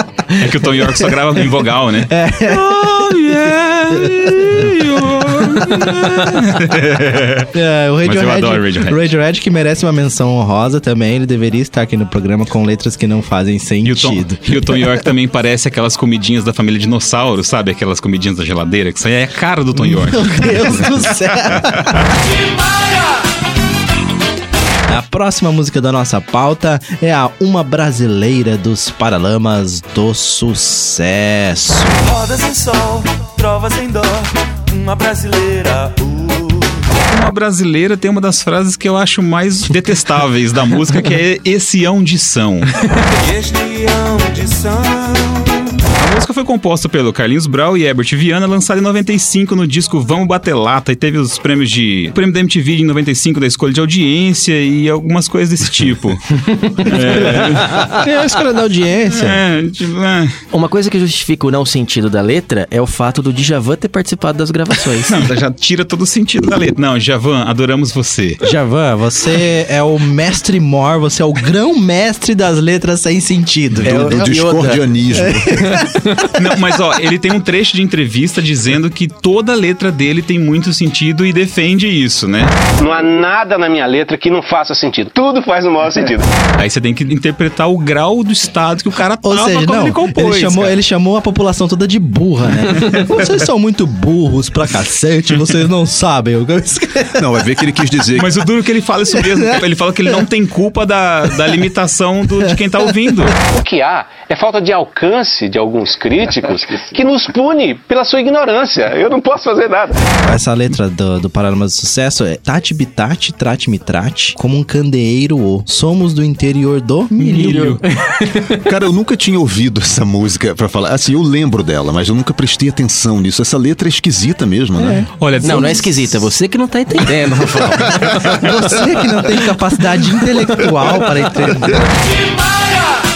É que o Tom York só grava em vogal, né? Oh, yeah, É, o Mas eu Radiohead, adoro Radiohead. o Radiohead que merece uma menção honrosa também. Ele deveria estar aqui no programa com letras que não fazem E o, Tom, sentido. e o Tom York também parece aquelas comidinhas da família dinossauro, sabe? Aquelas comidinhas da geladeira, que isso aí é a cara do Tom York. Meu Deus do céu! A próxima música da nossa pauta é a Uma Brasileira dos Paralamas do Sucesso. Rodas em sol, trovas em dó, uma brasileira. Uh. Uma brasileira tem uma das frases que eu acho mais detestáveis da música, que é esse ão de são. Este ão de são. A música foi composta pelo Carlinhos Brau e Herbert Viana, lançada em 95 no disco Vamos Bater Lata, e teve os prêmios de... O prêmio da MTV em 95 da escolha de audiência e algumas coisas desse tipo. É a escolha da audiência. é, tipo, é. Uma coisa que justifica o não sentido da letra é o fato do Djavan ter participado das gravações. Não, já tira todo o sentido da letra. Não, Javan, adoramos você. Javan, você é o mestre mor, você é o grão-mestre das letras sem sentido. É o- Do Yoda. discordianismo. Não, mas ó, ele tem um trecho de entrevista dizendo que toda letra dele tem muito sentido e defende isso, né? Não há nada na minha letra que não faça sentido. Tudo faz no maior sentido. Aí você tem que interpretar o grau do estado que o cara Ou tava seja, quando não, ele compôs. chamou, cara. ele chamou a população toda de burra, né? vocês são muito burros pra cacete, vocês não sabem o que eu escrevo. Não, vai ver que ele quis dizer Mas o duro é que ele fala isso mesmo. Ele fala que ele não tem culpa da, da limitação do, de quem tá ouvindo. O que há é falta de alcance de alguns críticos que nos pune pela sua ignorância. Eu não posso fazer nada. Essa letra do, do Paralamas do Sucesso é Tati bitate, trate-me trate, como um candeeiro o. Somos do interior do milho. Cara, eu nunca tinha ouvido essa música pra falar. Assim, eu lembro dela, mas eu nunca prestei atenção nisso. Essa letra é esquisita mesmo, né? Olha, Não, não é esquisita, é você que não tá entendendo, Rafael. Você que não tem capacidade intelectual para entender.